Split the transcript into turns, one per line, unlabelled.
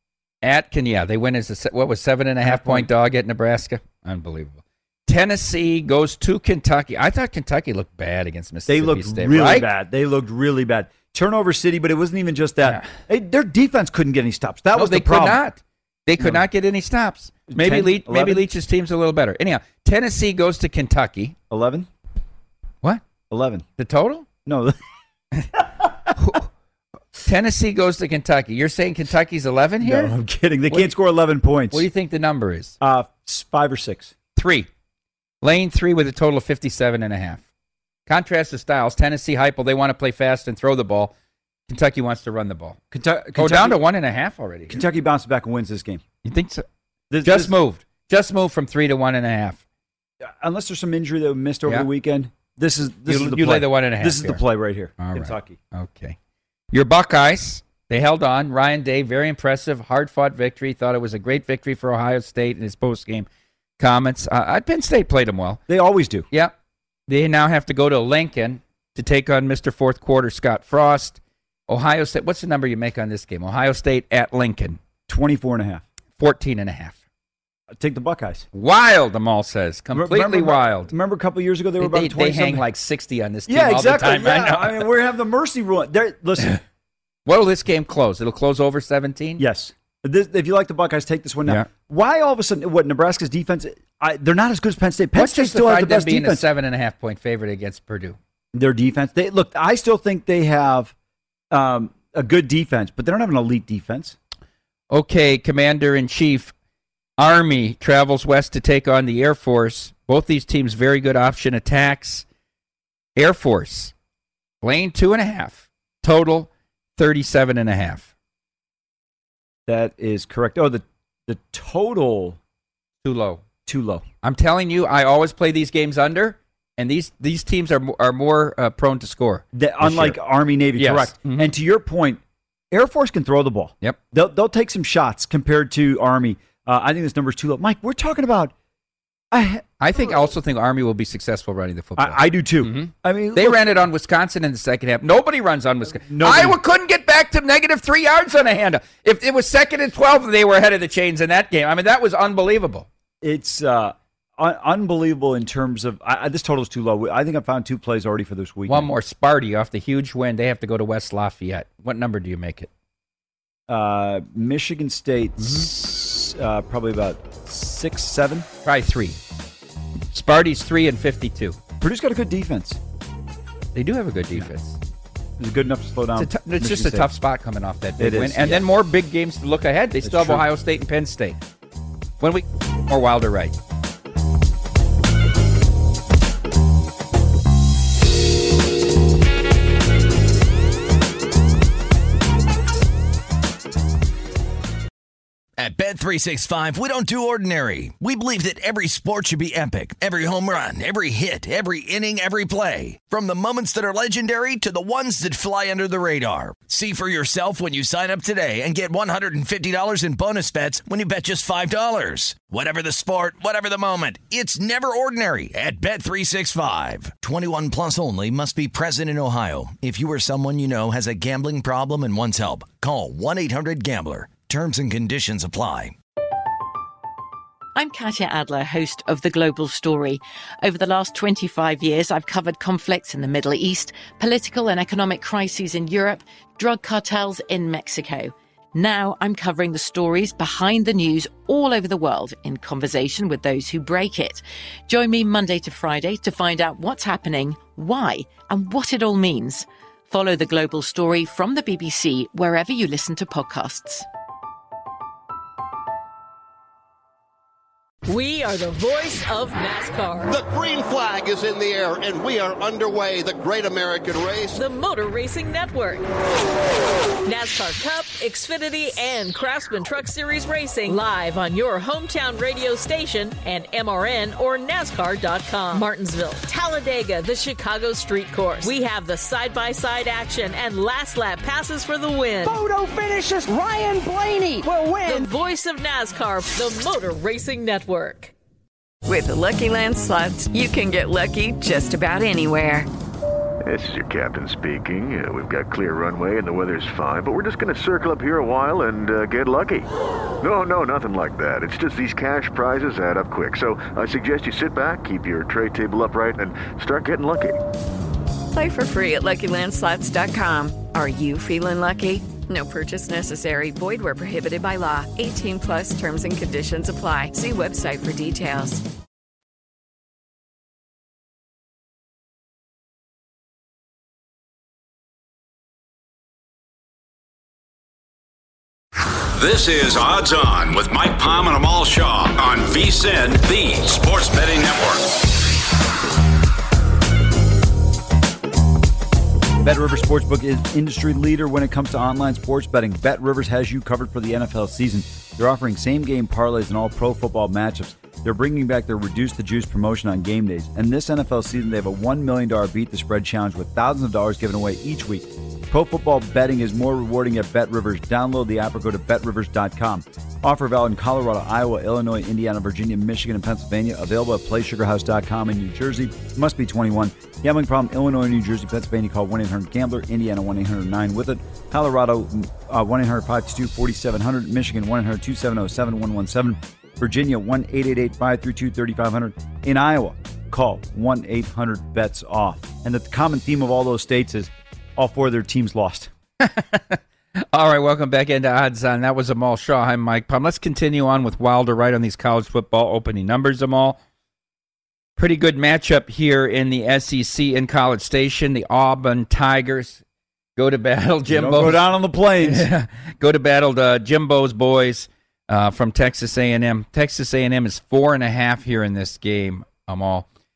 at Can yeah, they went as a se- what was seven and a half point dog at Nebraska. Unbelievable. Tennessee goes to Kentucky. I thought Kentucky looked bad against Mississippi
They looked
State.
really
right?
bad. They looked really bad. Turnover city, but it wasn't even just that. They, their defense couldn't get any stops. That
No,
was
they
the problem.
could not. They could
No.
not get any stops. Maybe
10,
Leach, maybe Leach's team's a little better. Anyhow, Tennessee goes to Kentucky.
11?
What?
11.
The total?
No.
Tennessee goes to Kentucky. You're saying Kentucky's 11 here?
No, I'm kidding. They
What-
can't score 11 points.
What do you think the number is?
Uh, five or six.
Three. Lane three with a total of 57 and a half. Contrast the styles. Tennessee Heupel, they want to play fast and throw the ball. Kentucky wants to run the ball.
Oh, Kentucky,
Go down to one and a half already.
Kentucky bounces back and wins this game.
You think so?
This-
Just
this-
moved. Just moved from three to one and a half.
Unless there's some injury that we missed over
Yeah.
the weekend, this is this
You-
is the
you
play.
lay the one and a half
This is
here.
the play right here.
All right.
Kentucky.
Okay. Your Buckeyes, they held on. Ryan Day, very impressive, hard fought victory. Thought it was a great victory for Ohio State in his post game comments. Uh, Penn State played them well.
They always do.
Yep. They now have to go to Lincoln to take on Mr. Fourth Quarter Scott Frost. Ohio State, what's the number you make on this game? Ohio State at Lincoln,
24 and a half.
14 and a half.
Take the Buckeyes.
Wild, Amal says. Completely
Remember-
wild.
Remember a couple years ago they were about
They,
20
they hang
something?
like 60 on this team
Yeah,
all
exactly.
the time.
Yeah.
I know.
mean, we have the mercy rule. Listen.
What will this game close? It'll close over 17?
yes. This, if you like the Buckeyes, take this one now.
Yeah.
Why all of a sudden? What Nebraska's defense? I, they're not as good as Penn State. Penn
What's
State still has the best
being
defense.
a seven and a half point favorite against Purdue?
Their defense. They look. I still think they have um, a good defense, but they don't have an elite defense.
Okay, Commander in Chief, Army travels west to take on the Air Force. Both these teams very good option attacks. Air Force, lane two and a half, total 37 and a half.
That is correct. Oh, the the total
Too low.
too low.
I'm telling you, I always play these games under, and these these teams are are more uh, prone to score.
That, unlike
year.
Army Navy,
Yes.
correct.
Mhm.
And to your point, Air Force can throw the ball.
Yep.
They'll they'll take some shots compared to Army. Uh, I think this number's too low. Mike, we're talking about. I
I think I also think Army will be successful running the football.
I, I do too.
Mhm.
I mean,
They
look,
ran it on Wisconsin in the second half. Nobody runs on Wisconsin.
Nobody.
Iowa couldn't get back to negative three yards on a handoff. If it was second and twelve, they were ahead of the chains in that game. I mean, that was unbelievable.
it's uh, un- unbelievable in terms of I, I- this total's too low. I think I found two plays already for this week.
One more Sparty off the huge win. They have to go to West Lafayette. What number do you make it?
Uh, Michigan State,
Mm-hmm.
uh, probably about six, seven.
Try three. Sparty's three and fifty-two.
Purdue's got a good defense.
They do have a good defense.
Is it good enough to slow down?
It's, a t- it's just a
State?
tough spot coming off that big
It
win,
is,
and
yeah.
then more big games to look ahead. They still have
true.
Ohio State and Penn State. When we more Wilder right.
At Bet365, we don't do ordinary. We believe that every sport should be epic. Every home run, every hit, every inning, every play. From the moments that are legendary to the ones that fly under the radar. See for yourself when you sign up today and get $150 in bonus bets when you bet just $5. Whatever the sport, whatever the moment, it's never ordinary at Bet365. 21 plus only must be present in Ohio. If you or someone you know has a gambling problem and wants help, call 1-800-GAMBLER. Terms and conditions apply.
I'm Katya Adler, host of The Global Story. Over the last 25 years, I've covered conflicts in the Middle East, political and economic crises in Europe, drug cartels in Mexico. Now I'm covering the stories behind the news all over the world in conversation with those who break it. Join me Monday to Friday to find out what's happening, why, and what it all means. Follow The Global Story from the BBC wherever you listen to podcasts.
We are the voice of NASCAR.
The green flag is in the air, and we are underway. The great American race.
The Motor Racing Network. NASCAR Cup, Xfinity, and Craftsman Truck Series Racing live on your hometown radio station and MRN or NASCAR.com. Martinsville, Talladega, the Chicago Street Course. We have the side by side action and last lap passes for the win.
Photo finishes. Ryan Blaney will win.
The
win.
voice of NASCAR, the Motor Racing Network.
With the Lucky Land slots, you can get lucky just about anywhere.
This is your captain speaking. Uh, we've got clear runway and the weather's fine, but we're just going to circle up here a while and uh, get lucky. No, no, nothing like that. It's just these cash prizes add up quick. So I suggest you sit back, keep your tray table upright, and start getting lucky.
Play for free at LuckyLandSlots.com. Are you feeling lucky? No purchase necessary. Void where prohibited by law. 18 plus terms and conditions apply. See website for details.
This is Odds On with Mike Palm and Amal Shaw on VSIN, the Sports Betting Network.
Bet Rivers Sportsbook is industry leader when it comes to online sports betting. Bet Rivers has you covered for the NFL season. They're offering same game parlays in all pro football matchups. They're bringing back their Reduce the Juice promotion on game days. And this NFL season, they have a $1 million Beat the Spread challenge with thousands of dollars given away each week. Pro football betting is more rewarding at Bet Rivers. Download the app or go to betrivers.com. Offer valid in Colorado, Iowa, Illinois, Indiana, Virginia, Michigan, and Pennsylvania. Available at PlaySugarHouse.com in New Jersey. Must be 21. Gambling problem, Illinois, New Jersey, Pennsylvania. Call 1 800 Gambler. Indiana 1 800 9 with it. Colorado uh, 1 800 522 4700. Michigan 1 800 270 7117. Virginia 1 888 532 3500. In Iowa, call 1 800 bets off. And the common theme of all those states is all four of their teams lost.
All right, welcome back into Odds On. That was Amal Shaw. I'm Mike Palm. Let's continue on with Wilder right on these college football opening numbers, Amal. Pretty good matchup here in the SEC in College Station. The Auburn Tigers go to battle Jimbo.
Go down on the plains.
go to battle uh, Jimbo's boys uh, from Texas A&M. Texas A&M is four and a half here in this game, Amal